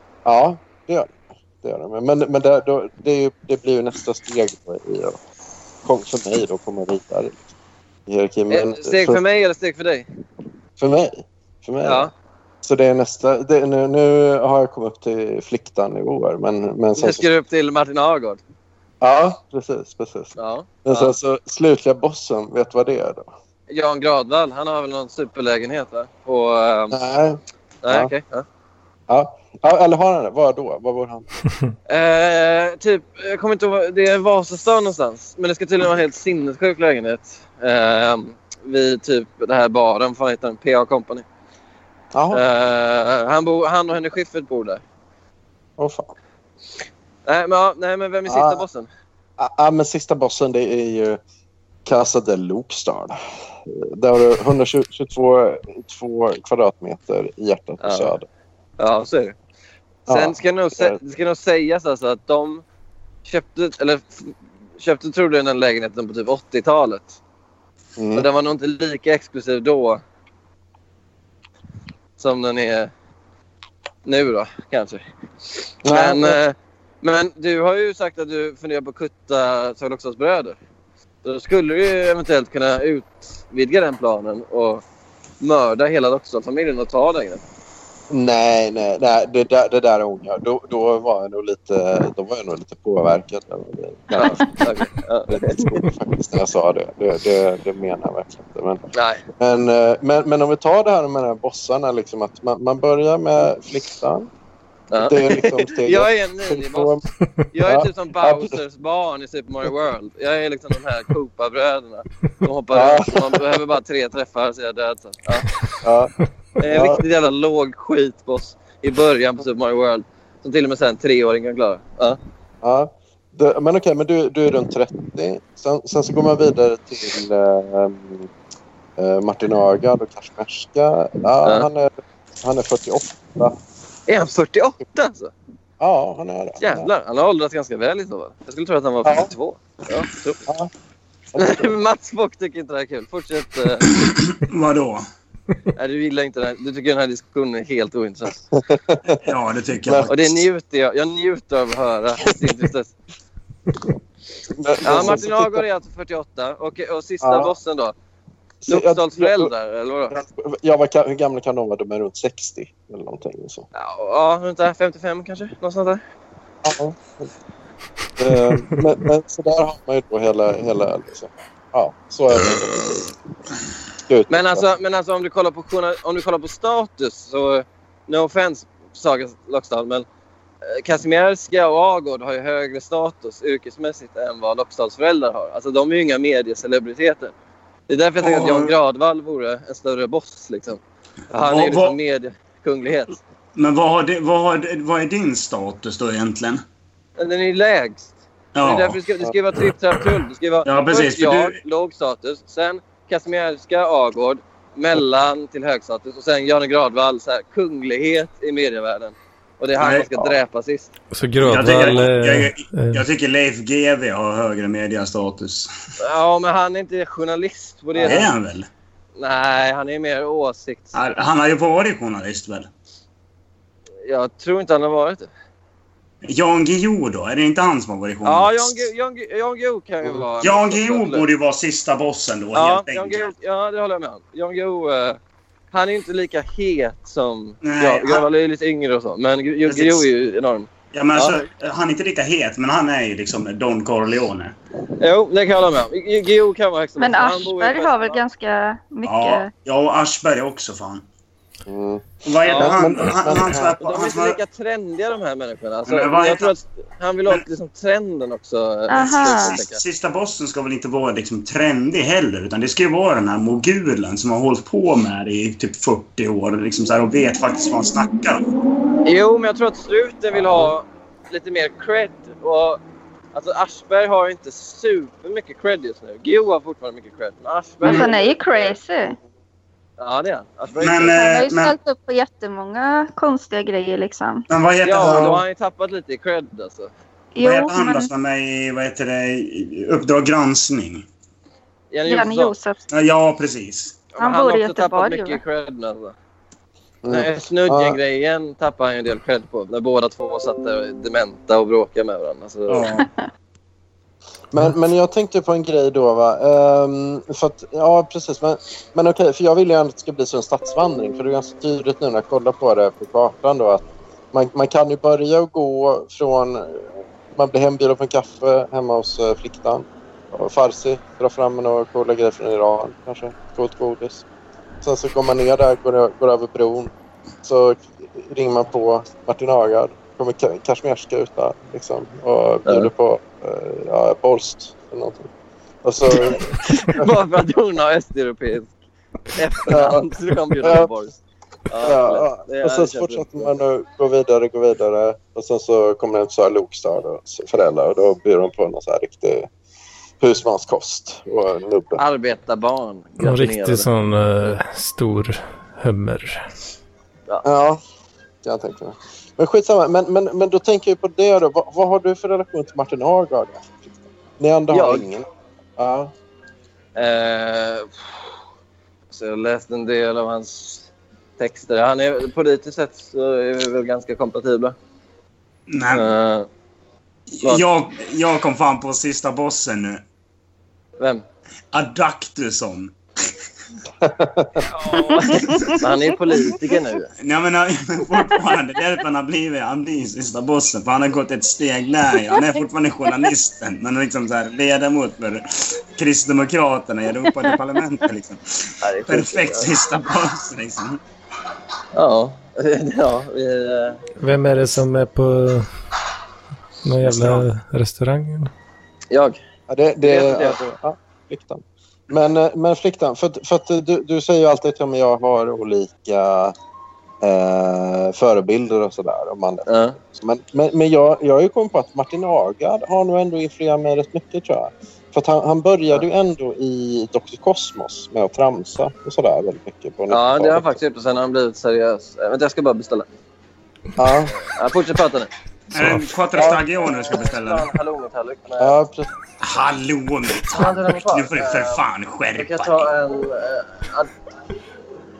Ja, det gör de. det. Gör de. Men, men där, då, det, är ju, det blir ju nästa steg då i att, kom, för mig då, komma vidare. Liksom. i hierarkin. Eh, Men Steg för mig eller steg för dig? För mig. För mig. Ja. Så det är nästa. Det, nu, nu har jag kommit upp till fliktan-nivåer. Men, men sen Nu så, ska du upp till Martin Agård. Ja, precis. precis. Ja. Men Ja. sen så slutliga bossen, vet du vad det är då? Jan Gradvall, han har väl någon superlägenhet va? På... ehm, Nej. nej, Ja. okej. Ja. Ja. ja eller har han det? Var då? Var bor han? Eh, typ, jag kommer inte ihåg. vad- Det är Vasastan någonstans. Men det ska tydligen vara en helt sinnessjuk lägenhet. Ehm, vid typ det här baren. Vad fan heter den? PA Company. Jaha, Eh, han, bor, han och Henry Schiffert bor där. åh fan. Nej, men, ja, nej, men vem är sista Ah. bossen? Ja, ja, men sista bossen det är ju Casa del Lokstad. Där har du 122 två kvadratmeter i hjärtat på Ja. Söder. Ja, så är det. Ja. Sen ska nog, sä- det ska nog sägas alltså att de köpte, eller f- köpte troligen den lägenheten på typ 80-talet. Och Mm. den var nog inte lika exklusiv då som den är nu då, kanske. Nej, Men, men- eh, men du har ju sagt att du funderar på att kutta Tage Loxas bröder. Då skulle du ju eventuellt kunna utvidga den planen och mörda hela Loxdal-familjen och ta lägenheten. Nej, nej, nej det, där, det där ångrar jag. Då, då, var jag nog lite, då var jag nog lite påverkad. av det. Ja, okej. ja. Det är lite svårt faktiskt när jag sa det. Det, det, det menar jag verkligen inte. Men, Nej. men, eh, men, men om vi tar det här med de här bossarna. Liksom att man, man börjar med flickan. Ja. Det är liksom steget. Jag är en miniboss. Från- Jag är Ja, typ som absolut. Bowsers barn i Super Mario World. Jag är liksom de här Koopa-bröderna. De Ja. hoppar runt. Man behöver bara tre träffar så är jag död. sen. Ja. Ja, Det är En Ja. riktigt jävla låg skitboss i början på Super Mario World. Som till och med sen en treåring kan klara. Ja. ja. Du, men okej, men du, du är runt 30. Sen, sen så går man vidare till ehm, eh, Martin Ögard och Kashmerska. Ja, Ja. Han, är, han är 48. Är han 48 alltså? Ja, han är det. Jävlar. Han har åldrats ganska väl i så fall. Jag skulle tro att han var Ja. 42. Ja, tror. Ja. Mats Bock tycker inte det här är kul. Fortsätt. eh, Vadå? Nej, du gillar inte den här. Du tycker den här diskussionen är helt ointressant. Ja, det tycker jag Och det njuter jag. Jag njuter av att höra din tristess. Men- Ja, men- Martin Agård är alltså 48. Och, och sista Ja. bossen då? Så jag- Uppsals föräldrar, eller vadå? Ja, vad kan, hur gamla kan de vara? De är runt 60 eller någonting. Så. Ja, ja, runt där 55 kanske? Någonstans där. Ja. Eh, men, men så där har man ju då hela... hela liksom. Ja, så är det. Slut. Men alltså, men alltså om, du kollar på, journal- om du kollar på status så... No offense, Saga Lockstad, men eh, Kazimierska och Agård har ju högre status yrkesmässigt än vad Lockstads föräldrar har. Alltså de är ju inga mediecelebriteter. Det är därför jag tänker att Ja. Jan Gradvall vore en större boss. Liksom. Han är Vad- ju vad- liksom mediekunglighet. Men vad, har det, vad, har det, vad är din status då egentligen? Men Den är ju lägst. Det är Ja, därför det ska, det ska ju vara tripp, trapp, trull. Det ska ju vara Ja, precis, först för jag, du- låg status. Sen Kazimierska, Agård. Mellan till hög status. Och sen Janne Gradvall, så här, kunglighet i medievärlden. Och det är han Nej, som ska dräpa sist. Så jag, tycker, Grödvall... jag, jag, eh, eh, jag tycker Leif GW har högre mediastatus. Ja, men han är inte journalist på det Det är sättet. han väl? Nej, han är mer åsikts... Han har ju varit journalist väl? Jag tror inte han har varit det. Mm. Jan Guillou då? Är det inte han som har varit Ja, journalist? Jan Gu- Jan Gu- Jan Guillou kan ju vara... Mm. Jan Guillou borde ju vara sista bossen då Ja, helt Jan enkelt. Guillou, ja, det håller jag med om. Jan Guillou, eh, han är ju inte lika het som... Nej, Nej, han- Gravall är ju lite yngre och så, men Gu- Jan Precis. Guillou är ju enorm. Ja, men Ja. alltså, han är inte lika het, men han är ju liksom Don Corleone. Jo, det kan jag hålla med om. Gu- Guillou kan vara högsta Men bossen. Han bor i Aschberg har väl Västmanland. ganska mycket... Ja, ja, och Aschberg också fan. Mm. Vad är det? Ja, han, men- han, han som är på... De är Han som inte är, lika trendiga de här människorna. Alltså, Men vad- jag tror att han vill åt liksom, trenden också. eh, Aha. tänker jag. Sista bossen ska väl inte vara liksom trendig heller, utan det ska ju vara den här mogulen som har hållit på med det i typ 40 år liksom så här, och vet faktiskt vad han snackar om. Jo, men jag tror att Struten vill ha lite mer cred. Och, alltså, Aschberg har ju inte supermycket cred just nu. Guillou har fortfarande mycket cred. Men Aschberg... Men Alltså, han är ju crazy. Ja, det är han. Aschberg är Men, crazy. Han har ju eh, men, ställt upp på jättemånga konstiga grejer liksom. men vad heter Ja, men då har han? han ju tappat lite i cred alltså. Vad Jo, heter han då men som är med i vad heter det, i Uppdrag granskning? Janne Janne Josefsson. Josefsson. Ja, precis. Ja, Han men bor i har också tappat Göteborg, mycket i cred alltså. Mm. Nej, Snudgen-grejen tappade han ju en del cred på. När båda två satt där och dementa och bråkade med varandra. Alltså, Så, Ja. Men, men jag tänkte på en grej då. Va? Ehm, för att, ja, precis. Men, men okej, för jag vill ju ändå att det ska bli så en stadsvandring. För det är ganska tydligt nu när jag kollar på det på kartan då att man, man kan ju börja och gå från... Man blir hembjuden på en kaffe hemma hos eh, flickan. Och Farsi drar fram några coola grejer från Iran kanske. Coolt godis. Sen så går man ner där, går, ö- går över bron. Så ringer man på Martin Agard. Kommer Ka- Kashmirska ut där liksom. Och bjuder Ja. på eh, ja, Bolst eller någonting. Och så... Bara för att hon har östeuropeisk efternamn så kan Ja. bjuda på Boris. Ja, det- det- och det sen köper så jag. fortsätter man att gå vidare, gå vidare. Och sen så kommer det en så här lokstad och så föräldrar och då blir de på någon så här riktig husmanskost och en nubbe. Arbetarbarn. någon gratinerade. riktig sån eh, stor hummer. Ja, kan jag tänka mig. Men skitsamma, men, men, men då tänker jag på det då. Vad, vad har du för relation till Martin Agard? Ni andra har Jag? ingen? Ja. Eh, så jag läste en del av hans texter. Han är, politiskt sett så är vi väl ganska kompatibla. Nej, Eh, jag, jag kom fan på sista bossen nu. vem? Adaktusson. Men han är ju politiker nu. Nej men han- men fortfarande, det är därför han har blivit, han blir sista bossen. För han har gått ett steg lägre. Han är fortfarande journalisten. Men liksom så här, ledamot för Kristdemokraterna i Europaparlamentet liksom. Ja, det är sjukt. Perfekt sista boss liksom. Ja. ja vi, eh, Vem är det som är på någon jävla restaurang? jag. Ja, det, det, Det- det- alltså, ja, fliktan. Men, eh, men fliktan, för, att- för att du, du säger ju alltid att ja, men jag har olika eh, förebilder och sådär. om man- Ja. Men, men, men jag, jag har ju kommit på att Martin Agard har nog ändå influerat mig rätt mycket tror jag. För att han, han började ju ändå i Dr. Cosmos med att tramsa och sådär väldigt mycket. På ja, det har han 90-talet. faktiskt gjort. Och sen har han blivit seriös. Eh, Vänta, jag ska bara beställa. Ja, Ja, fortsätt prata nu. Är det en quattro stagione du ska beställa? Hallongtallrik. ja, precis. Hallon! Nu får du för fan skärpa dig. en... eh,